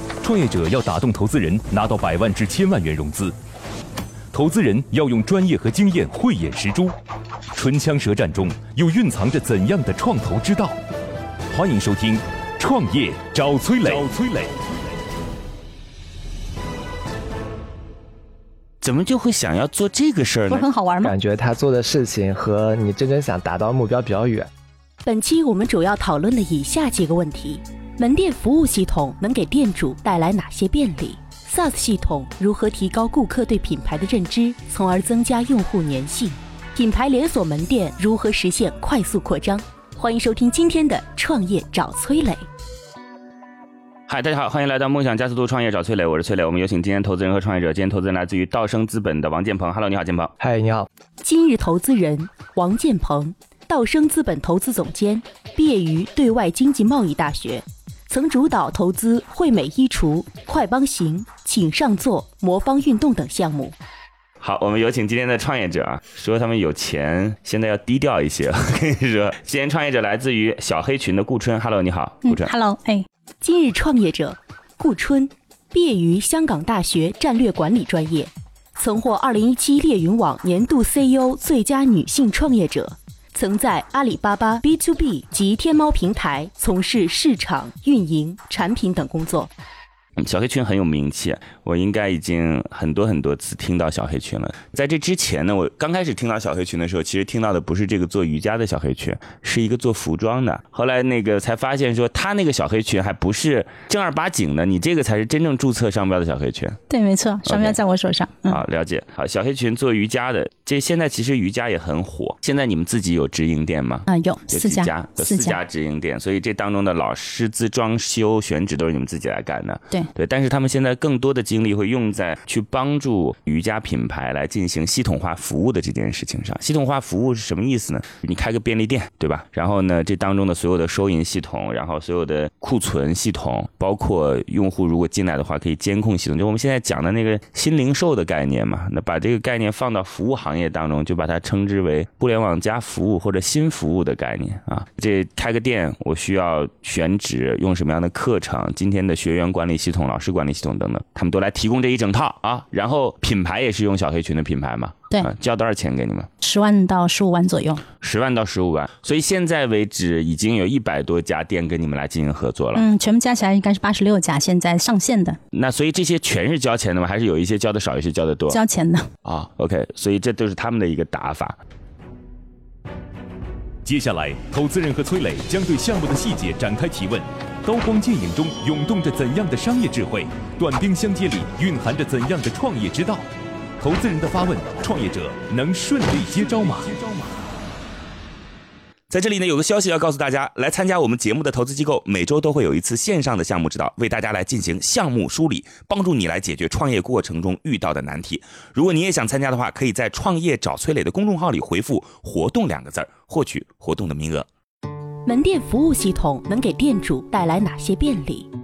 创业者要打动投资人，拿到百万至千万元融资；投资人要用专业和经验慧眼识珠。唇枪舌战中，又蕴藏着怎样的创投之道？欢迎收听《创业找崔磊》。找崔磊。怎么就会想要做这个事儿不呢是？很好嗯玩吗？感觉他做的事情和你真正想达到目标比较远。本期我们主要讨论了以下几个问题：门店服务系统能给店主带来哪些便利？SaaS 系统如何提高顾客对品牌的认知，从而增加用户粘性？品牌连锁门店如何实现快速扩张？欢迎收听今天的《创业找崔磊》。嗨，大家好，欢迎来到梦想加速度创业找崔磊，我是崔磊。我们有请今天投资人和创业者，今天投资人来自于道生资本的王建鹏。Hello，你好，建鹏。嗨，你好，今日投资人王建鹏，道生资本投资总监，毕业于对外经济贸易大学，曾主导投资惠美衣橱、快帮行、请上座、魔方运动等项目。好，我们有请今天的创业者啊，说他们有钱，现在要低调一些。我跟你说，今天创业者来自于小黑群的顾春，Hello，你好，顾嗯春。 ，Hello，哎，今日创业者顾春，毕业于香港大学战略管理专业，曾获2017猎云网年度 CEO 最佳女性创业者，曾在阿里巴巴 B to B 及天猫平台从事市场运营、产品等工作。嗯小黑群很有名气，我应该已经很多很多次听到小黑群了。在这之前呢，我刚开始听到小黑群的时候，其实听到的不是这个做瑜伽的小黑群，是一个做服装的。后来那个才发现说，他那个小黑群还不是正儿八经的，你这个才是真正注册商标的小黑群。对，没错，商标在我手上。嗯，啊好，了解。好，小黑群做瑜伽的，这现在其实瑜伽也很火。现在你们自己有直营店吗？啊，有有四几家，有四四家直营店，所以这当中的老师资、装修、选址都是你们自己来干的。对对，但是他们现在更多的精力会用在去帮助瑜伽品牌来进行系统化服务的这件事情上。系统化服务是什么意思呢？你开个便利店，对吧？然后呢，这当中的所有的收银系统，然后所有的库存系统，包括用户如果进来的话可以监控系统，就我们现在讲的那个新零售的概念嘛。那把这个概念放到服务行业当中，就把它称之为互联网加服务或者新服务的概念啊。这开个店，我需要选址，用什么样的课程，今天的学员管理系统、老师管理系统等等，他们都来提供这一整套啊。然后品牌也是用小黑群的品牌嘛，对啊，交多少钱给你们？十万到十五万左右。十万到十五万，所以现在为止已经有一百多家店跟你们来进行合作了。嗯，全部加起来应该是八十六家，现在上线的那所以这些全是交钱的吗？还是有一些交的少，有一些交的多？交钱的。啊，OK，所以这都是他们的一个打法。接下来，投资人和崔磊将对项目的细节展开提问。刀光剑影中涌动着怎样的商业智慧？短兵相接里蕴含着怎样的创业之道？投资人的发问，创业者能顺利接招吗？在这里呢，有个消息要告诉大家：来参加我们节目的投资机构，每周都会有一次线上的项目指导，为大家来进行项目梳理，帮助你来解决创业过程中遇到的难题。如果你也想参加的话，可以在“创业找崔磊”的公众号里回复“活动”两个字儿，获取活动的名额。门店服务系统能给店主带来哪些便利？